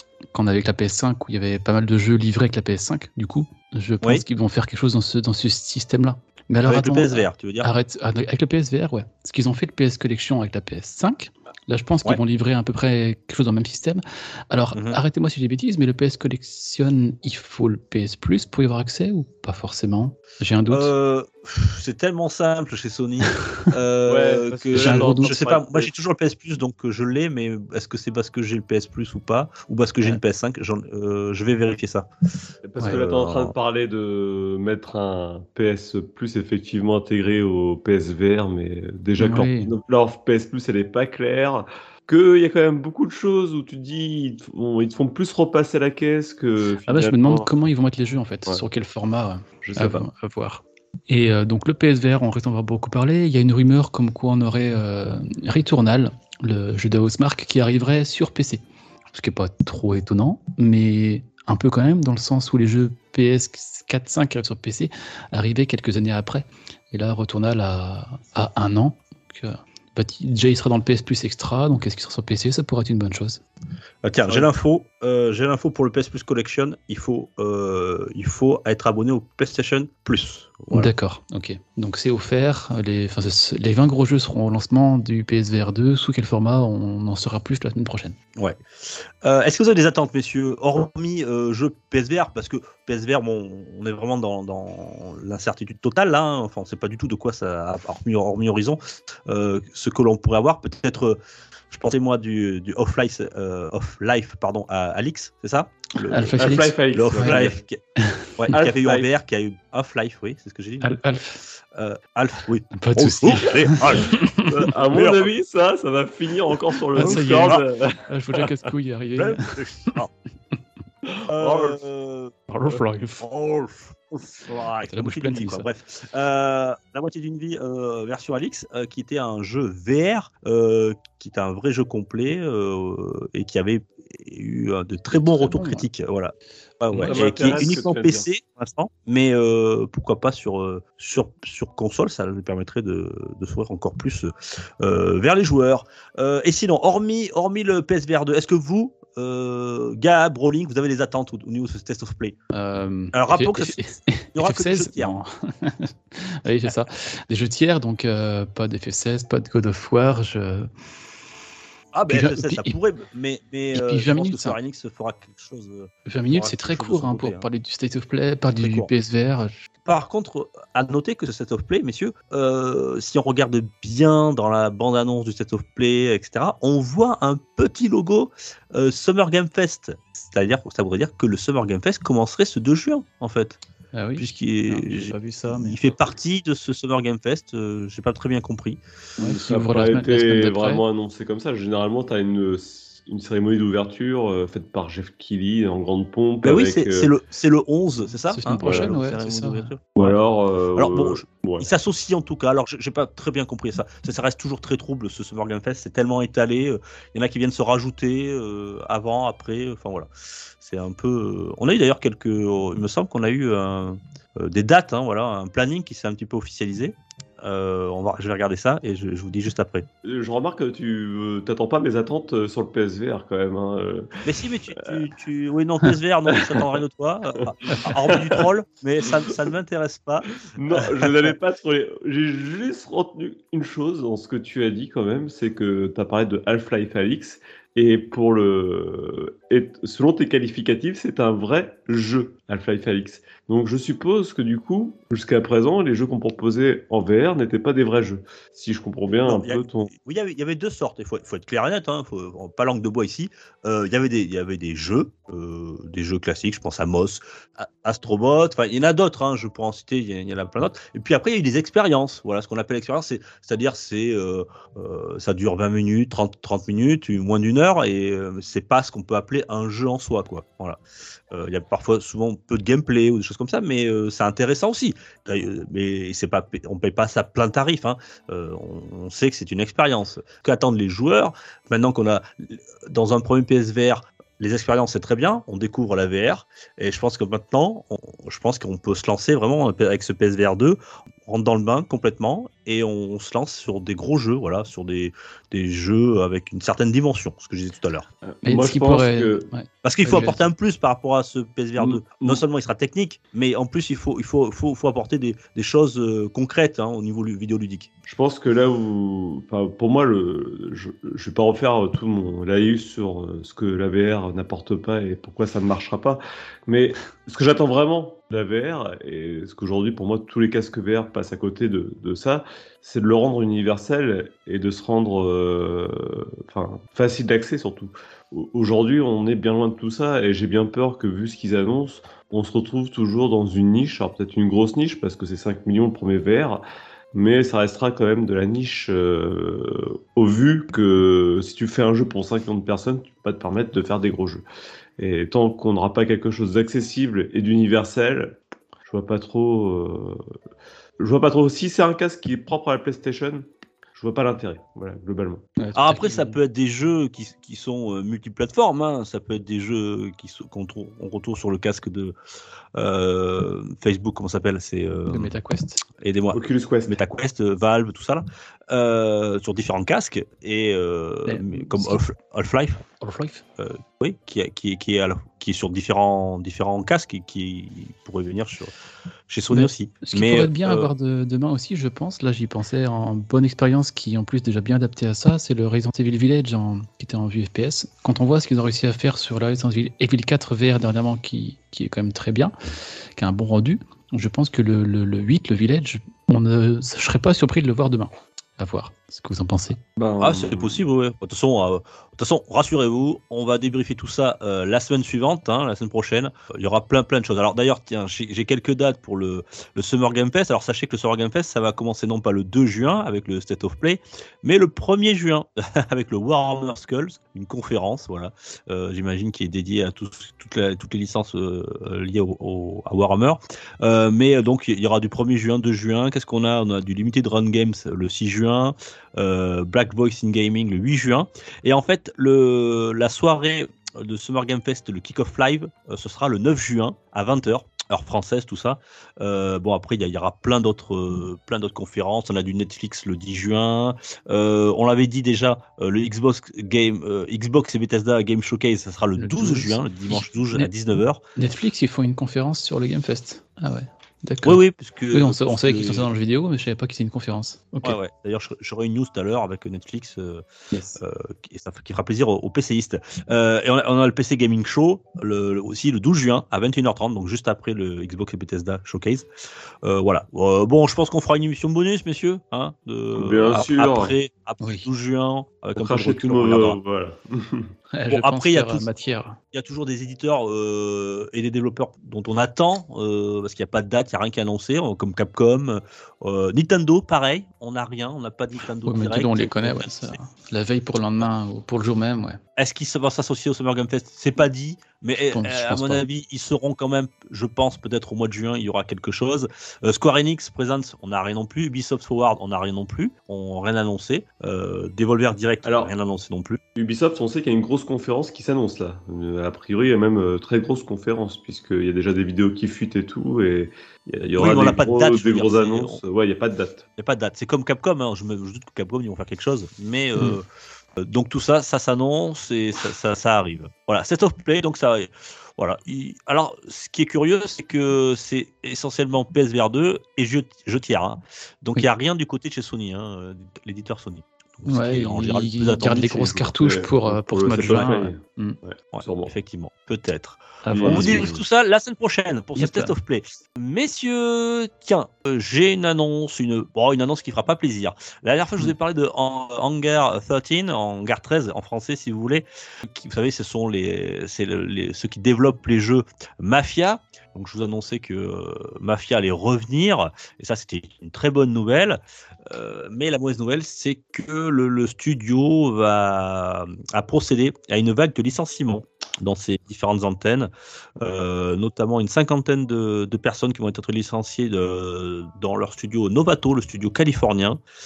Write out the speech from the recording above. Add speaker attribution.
Speaker 1: Qu'on avait avec la PS5, où il y avait pas mal de jeux livrés avec la PS5, du coup. Je pense
Speaker 2: Oui.
Speaker 1: qu'ils vont faire quelque chose dans ce, dans ce système-là. Mais alors,
Speaker 2: Avec le
Speaker 1: attends,
Speaker 2: PSVR, tu veux dire
Speaker 1: Arrête, ah, avec le PSVR, ouais. Ce qu'ils ont fait le PS Collection avec la PS5, là je pense qu'ils
Speaker 2: Ouais.
Speaker 1: vont livrer à peu près quelque chose dans le même système. Alors
Speaker 2: Mhm.
Speaker 1: arrêtez-moi si j'ai des bêtises, mais le PS Collection, il faut le PS Plus pour y avoir accès ou pas forcément? J'ai un doute.
Speaker 2: Euh, c'est tellement simple chez Sony euh,
Speaker 3: Ouais,
Speaker 2: que je sais pas. Moi, j'ai toujours le PS Plus, donc euh, je l'ai, mais est-ce que c'est parce que j'ai le PS Plus ou pas, ou parce que j'ai
Speaker 1: Ouais.
Speaker 2: une PS5 J'en- euh, Je vais vérifier ça.
Speaker 3: Parce
Speaker 1: Ouais.
Speaker 3: que là, t'es en train de parler de mettre un PS Plus effectivement intégré au PSVR, mais déjà que
Speaker 1: Oui.
Speaker 3: leur, leur PS Plus, elle est pas claire. Qu'il y a quand même beaucoup de choses où tu te dis, ils te font, ils te font plus repasser la caisse que.
Speaker 1: ah bah je me demande comment ils vont mettre les jeux en fait,
Speaker 3: Ouais.
Speaker 1: sur quel format.
Speaker 3: Je
Speaker 1: à,
Speaker 3: sais pas.
Speaker 1: à voir. Et euh, donc le PSVR, on avoir beaucoup parlé. Il y a une rumeur comme quoi on aurait euh, Returnal, le jeu de Housemark, qui arriverait sur PC. Ce qui n'est pas trop étonnant, mais un peu quand même, dans le sens où les jeux PS 4, 5 arrivent sur PC, arrivaient quelques années après. Et là, Returnal a, a un an. Donc, euh, bah, déjà, il sera dans le PS Plus Extra, donc est-ce qu'il sera sur PC Ça pourrait être une bonne chose.
Speaker 2: Ah, tiens, j'ai l'info. euh, j'ai l'info pour le PS Plus Collection. Il faut, euh, il faut être abonné au PlayStation Plus. Voilà.
Speaker 1: D'accord, ok. Donc c'est offert. Les, les 20 gros jeux seront au lancement du PSVR 2. Sous quel format On en saura plus la semaine prochaine.
Speaker 2: Euh, Est-ce que vous avez des attentes, messieurs, hormis euh, jeu PSVR Parce que PSVR, bon, on est vraiment dans, dans l'incertitude totale là. hein. Enfin, on ne sait pas du tout de quoi ça, hormis, hormis Horizon, euh, ce que l'on pourrait avoir. Peut-être, euh, je pensais moi du, du Off-Life, euh, Off-Life, pardon, à Alix, c'est ça Le-
Speaker 1: Alpha
Speaker 2: le-
Speaker 3: Alyx,
Speaker 2: le
Speaker 3: ouais.
Speaker 2: Off-Life qui, ouais, qui avait eu en
Speaker 3: Half-Life.
Speaker 2: VR, qui a eu Off-Life, oui, c'est ce que j'ai dit.
Speaker 1: Al- Alf,
Speaker 2: Euh, Alf, oui.
Speaker 1: pas de
Speaker 2: Oh,
Speaker 1: soucis.
Speaker 2: oh, Alf.
Speaker 3: Euh, À mon avis, ça, ça va finir encore sur le
Speaker 1: Ah.
Speaker 3: Discord.
Speaker 1: Ah, je vois déjà casse-couille arriver.
Speaker 2: Non. Euh,
Speaker 1: Half-Life.
Speaker 2: Half-Life.
Speaker 1: T'as la bouche pleine,
Speaker 2: Moitié d'une vie, quoi. Bref, Euh, la moitié d'une vie euh, version Alix, euh, qui était un jeu VR, euh, qui était un vrai jeu complet euh, et qui avait eu de très bons retours
Speaker 1: bon, ouais.
Speaker 2: critiques. Voilà. Ouais, ouais,
Speaker 3: Ça
Speaker 2: et qui est uniquement PC pour l'instant, mais euh, pourquoi pas sur, sur, sur console, ça nous permettrait de, de s'ouvrir encore plus euh, vers les joueurs. Euh, et sinon, hormis, hormis le PSVR 2, est-ce que vous, euh, Gab, Rolling, vous avez des attentes au, au niveau de ce test of play
Speaker 1: Euh,
Speaker 2: Alors, rappelons que Il n'y aura que des jeux
Speaker 1: FF16
Speaker 2: tiers.
Speaker 1: Oui, c'est ça. Des jeux tiers, donc euh, pas d'FF16, pas de God of War. Je...
Speaker 2: Ah, ben, ça pourrait, mais, mais
Speaker 1: et
Speaker 2: euh,
Speaker 1: puis
Speaker 2: je
Speaker 1: 20
Speaker 2: pense
Speaker 1: minutes,
Speaker 2: que Square
Speaker 1: ça.
Speaker 2: Enix fera quelque chose. euh.
Speaker 1: 20 minutes, c'est très court hein, pour
Speaker 2: hein.
Speaker 1: parler du State of Play, par
Speaker 2: Très
Speaker 1: du
Speaker 2: court.
Speaker 1: PSVR.
Speaker 2: Par contre, à noter que ce State of Play, messieurs, euh, si on regarde bien dans la bande-annonce du State of Play, etc., on voit un petit logo euh, Summer Game Fest. C'est-à-dire, ça voudrait dire que le Summer Game Fest commencerait ce 2 juin, en fait.
Speaker 1: Ah oui.
Speaker 2: puisqu'il
Speaker 1: pas vu ça, mais
Speaker 2: il fait partie de ce Summer Game Fest. euh, J'ai pas très bien compris.
Speaker 1: Ouais,
Speaker 3: ça n'a pas été vraiment annoncé comme ça. Généralement, tu as une, une cérémonie d'ouverture euh, faite par Jeff Keighley en grande pompe.
Speaker 2: Bah oui, c'est
Speaker 3: euh,
Speaker 2: c'est le, c'est le 11, c'est ça
Speaker 1: C'est la semaine prochaine, ouais, ça.
Speaker 3: Ou alors. euh,
Speaker 2: Alors, bon,
Speaker 3: euh,
Speaker 2: je-
Speaker 3: ouais.
Speaker 2: Il s'associe en tout cas. Alors, j'ai pas très bien compris ça. ça. ça reste toujours très trouble ce Summer Game Fest. C'est tellement étalé. Il y en a qui viennent se rajouter euh, avant, après. Enfin voilà. C'est un peu. On a eu d'ailleurs quelques. Il me semble qu'on a eu un- euh, des dates. hein, voilà, un planning qui s'est un petit peu officialisé. Euh, on va, je vais regarder ça et je, je vous dis juste après.
Speaker 3: Je remarque que tu euh, t'attends pas mes attentes euh, sur le PSVR quand même. hein, euh.
Speaker 2: Mais si, mais tu, tu, tu... oui non PSVR, non, je t'attends rien de toi. Hormis du troll, mais ça, ça ne m'intéresse pas.
Speaker 3: Non, je n'avais pas trop. J'ai juste retenu une chose dans ce que tu as dit quand même, c'est que tu as parlé de Half-Life Alix. Et pour le. Et selon tes qualificatifs, c'est un vrai jeu, Half-Life Alix. Donc je suppose que du coup, jusqu'à présent, les jeux qu'on proposait en VR n'étaient pas des vrais jeux. Si je comprends bien
Speaker 2: Non,
Speaker 3: un
Speaker 2: a-
Speaker 3: peu ton.
Speaker 2: Oui, il y avait, deux sortes. Il faut, faut être clair et net. Hein, faut, pas langue de bois ici. Euh, il, y avait des, il y avait des jeux, euh, des jeux classiques. Je pense à Moss, à Astrobot. Enfin, il y en a d'autres. Hein, je pourrais en citer. Il y, en- a plein d'autres. Et puis après, il y a eu des expériences. Voilà, ce qu'on appelle expérience, c'est, c'est-à-dire, c'est, euh, ça dure 20 minutes, 30, 30 minutes, moins d'une heure, et c'est pas ce qu'on peut appeler un jeu en soi, quoi. Voilà. Euh, Il y a parfois, souvent, peu de gameplay ou des choses comme ça, mais euh, c'est intéressant aussi. Mais c'est pas, on paye pas ça plein tarif. Hein. Euh, on, on sait que c'est une expérience. Qu'attendent les joueurs? Maintenant qu'on a, dans un premier PSVR, les expériences, c'est très bien. On découvre la VR. Et je pense que maintenant, on- je pense qu'on peut se lancer vraiment avec ce PSVR 2, on rentre dans le bain complètement et on, se lance sur des gros jeux, voilà, sur des, des jeux avec une certaine dimension, ce que je disais tout à l'heure.
Speaker 1: Et
Speaker 3: Moi,
Speaker 1: ce
Speaker 3: je
Speaker 1: qui
Speaker 3: pense
Speaker 1: pourrait-
Speaker 3: que.
Speaker 1: ouais.
Speaker 2: Parce qu'il faut apporter un plus par rapport à ce PSVR 2.
Speaker 3: Mm,
Speaker 2: Non
Speaker 3: mm.
Speaker 2: seulement il sera technique, mais en plus il faut, il faut, faut, faut apporter des, des choses euh, concrètes hein, au niveau lu- vidéoludique.
Speaker 3: Je pense que là où, enfin, pour moi, le, je, je vais pas refaire tout mon laïus sur euh, ce que la VR n'apporte pas et pourquoi ça ne marchera pas. Mais ce que j'attends vraiment de la VR et ce qu'aujourd'hui pour moi tous les casques VR passent à côté de, de ça, c'est de le rendre universel et de se rendre, euh, enfin, facile d'accès surtout. Au- Aujourd'hui, on est bien loin de tout ça et j'ai bien peur que vu ce qu'ils annoncent, on se retrouve toujours dans une niche, alors peut-être une grosse niche parce que c'est 5 millions le premier VR, mais ça restera quand même de la niche euh, au vu que si tu fais un jeu pour 5 millions de personnes, tu peux pas te permettre de faire des gros jeux. Et tant qu'on n'aura pas quelque chose d'accessible et d'universel, je vois pas trop. euh, Je vois pas trop. Si c'est un casque qui est propre à la PlayStation, je vois pas l'intérêt. Voilà, globalement.
Speaker 1: Ouais,
Speaker 2: Alors après, ça peut être des jeux qui, qui sont euh, multiplateformes, hein. ça peut être des jeux qui sont- qu'on trouve- on retrouve sur le casque de euh, Facebook, comment ça s'appelle C'est euh,
Speaker 1: MetaQuest.
Speaker 2: aidez-moi.
Speaker 3: Oculus Quest.
Speaker 2: MetaQuest, euh, Valve, tout ça là, euh, sur différents casques et euh,
Speaker 1: Mais-
Speaker 2: comme Half-Life,
Speaker 1: Half-Life?
Speaker 2: Oui, qui, est- qui, est- qui, est qui est sur différents, différents casques et qui pourrait venir sur, chez Sony
Speaker 1: Mais
Speaker 2: aussi.
Speaker 1: Ce qui
Speaker 2: Mais,
Speaker 1: pourrait être bien
Speaker 2: euh,
Speaker 1: à voir de, demain aussi, je pense, là j'y pensais, en bonne expérience qui en plus déjà bien adapté à ça, c'est le Resident Evil Village en- qui était en vue FPS. Quand on voit ce qu'ils ont réussi à faire sur la Resident Evil 4 VR dernièrement, qui, qui est quand même très bien, qui a un bon rendu, je pense que le, le, le 8, le Village, on ne je serais pas surpris de le voir demain. À voir ce que vous en pensez.
Speaker 3: Ben,
Speaker 2: Ah, c'est possible, oui. De toute façon, euh, de toute façon, rassurez-vous, on va débriefer tout ça euh, la semaine suivante, hein, la semaine prochaine. Il y aura plein, plein de choses. Alors d'ailleurs, tiens, j'ai quelques dates pour le, le Summer Game Fest. Alors sachez que le Summer Game Fest, ça va commencer non pas le 2 juin avec le State of Play, mais le 1er juin avec le Warhammer Skulls, une conférence, voilà. Euh, J'imagine qui est dédiée à toute la- toutes les licences euh, euh, liées au, au- à Warhammer. Euh, mais euh, donc il y aura du 1er juin, 2 juin. Qu'est-ce qu'on a? On a du Limited Run Games le 6 juin, euh, Black Voice in Gaming le 8 juin. Et en fait, le, la soirée de Summer Game Fest, le kick-off live, euh, ce sera le 9 juin à 20h. Heure française, tout ça. Euh, bon, après, il y, aura plein d'autres, euh, plein d'autres conférences. On a du Netflix le 10 juin. Euh, on l'avait dit déjà, euh, le Xbox Game, euh, Xbox et Bethesda Game Showcase, ça sera le,
Speaker 1: Le
Speaker 2: 12,
Speaker 1: 12.
Speaker 2: juin, le dimanche 12 à
Speaker 1: Mais-
Speaker 2: 19h.
Speaker 1: Netflix, ils font une conférence sur le Game Fest. Ah ouais. D'accord.
Speaker 2: Oui, oui, parce que.
Speaker 1: Oui, on, on savait qu'ils sont dans le vidéo, mais je savais pas que c'était une conférence. Ok.
Speaker 2: Ouais, ouais. D'ailleurs, je- j'aurai une news tout à l'heure avec Netflix euh,
Speaker 1: Yes.
Speaker 2: euh, qui, ça, qui fera plaisir aux, aux PCistes. Euh, et on a, on a le PC Gaming Show le, le- aussi le 12 juin à 21h30, donc juste après le Xbox et Bethesda Showcase. Euh, voilà. Euh, bon, je pense qu'on fera une émission bonus, messieurs. Hein, de,
Speaker 3: Bien sûr.
Speaker 2: Après, après
Speaker 1: Oui.
Speaker 2: le 12 juin, avec
Speaker 3: On
Speaker 2: un peu de recul,
Speaker 3: tout
Speaker 2: on
Speaker 3: nos.
Speaker 2: regardera.
Speaker 3: Voilà.
Speaker 1: Ouais,
Speaker 2: Bon, après, il y a
Speaker 1: euh, matière.
Speaker 2: Il y a toujours des éditeurs euh, et des développeurs dont on attend, euh, parce qu'il n'y a pas de date, il n'y a rien qui est annoncé, comme Capcom. Euh, Nintendo, pareil, on n'a rien, on n'a pas de Nintendo
Speaker 1: Ouais,
Speaker 2: direct.
Speaker 1: on les connaît, ouais, ça. La veille pour le lendemain ou pour le jour même, ouais.
Speaker 2: Est-ce qu'ils vont s'associer au Summer Game Fest? C'est pas dit, mais euh,
Speaker 1: je
Speaker 2: à mon
Speaker 1: pas.
Speaker 2: avis, ils seront quand même, je pense, peut-être au mois de juin, il y aura quelque chose. Euh, Square Enix Presents, on n'a rien non plus. Ubisoft Forward, on n'a rien non plus. On n'a rien annoncé. Euh, Devolver Direct,
Speaker 3: Alors-
Speaker 2: rien annoncé non plus.
Speaker 3: Ubisoft, on sait qu'il y a une grosse conférence qui s'annonce là. Euh, a priori, il y a même euh, très grosse conférence, puisqu'il y a déjà des vidéos qui fuitent et tout, et il y aura
Speaker 2: Oui, mais on
Speaker 3: des,
Speaker 2: pas de date,
Speaker 3: des grosses
Speaker 2: c'est-
Speaker 3: annonces. Ouais, il n'y a pas de date.
Speaker 2: Il n'y a pas de date. C'est comme Capcom. hein. Je, me, je doute que Capcom, ils vont faire quelque chose. Mais euh,
Speaker 1: Hmm.
Speaker 2: Euh, donc tout ça, ça s'annonce et ça, ça, ça arrive. Voilà, Set of Play, donc ça. Voilà. Alors, ce qui est curieux, c'est que c'est essentiellement PSVR 2 et jeux, jeux tiers. hein. Donc, il
Speaker 1: Oui.
Speaker 2: n'y a rien du côté de chez Sony, hein, euh, l'éditeur Sony.
Speaker 1: Ouais,
Speaker 2: en général le plus
Speaker 1: ils
Speaker 2: attendu
Speaker 1: gardent
Speaker 2: de
Speaker 1: les grosses cartouches
Speaker 3: Ouais,
Speaker 1: pour, euh, pour ce ouais.
Speaker 3: Ouais, sûrement.
Speaker 2: effectivement, peut-être. On vous
Speaker 3: Oui.
Speaker 2: débriefe tout ça la semaine prochaine pour ce
Speaker 1: Yep.
Speaker 2: test of play. Messieurs, tiens, euh, j'ai une annonce, une, bon, une annonce qui fera pas plaisir. La dernière fois, je vous ai parlé de Han- Hangar 13, Hangar 13 en français, si vous voulez. Qui, vous savez, ce sont les, c'est le- les, ceux qui développent les jeux Mafia. Donc, je vous annonçais que euh, Mafia allait revenir, et ça, c'était une très bonne nouvelle. Euh, mais la mauvaise nouvelle, c'est que le, studio va a procédé à une vague de licenciements dans ses différentes antennes, euh, notamment une cinquantaine de, personnes qui vont être licenciées dans leur studio Novato, le studio californien,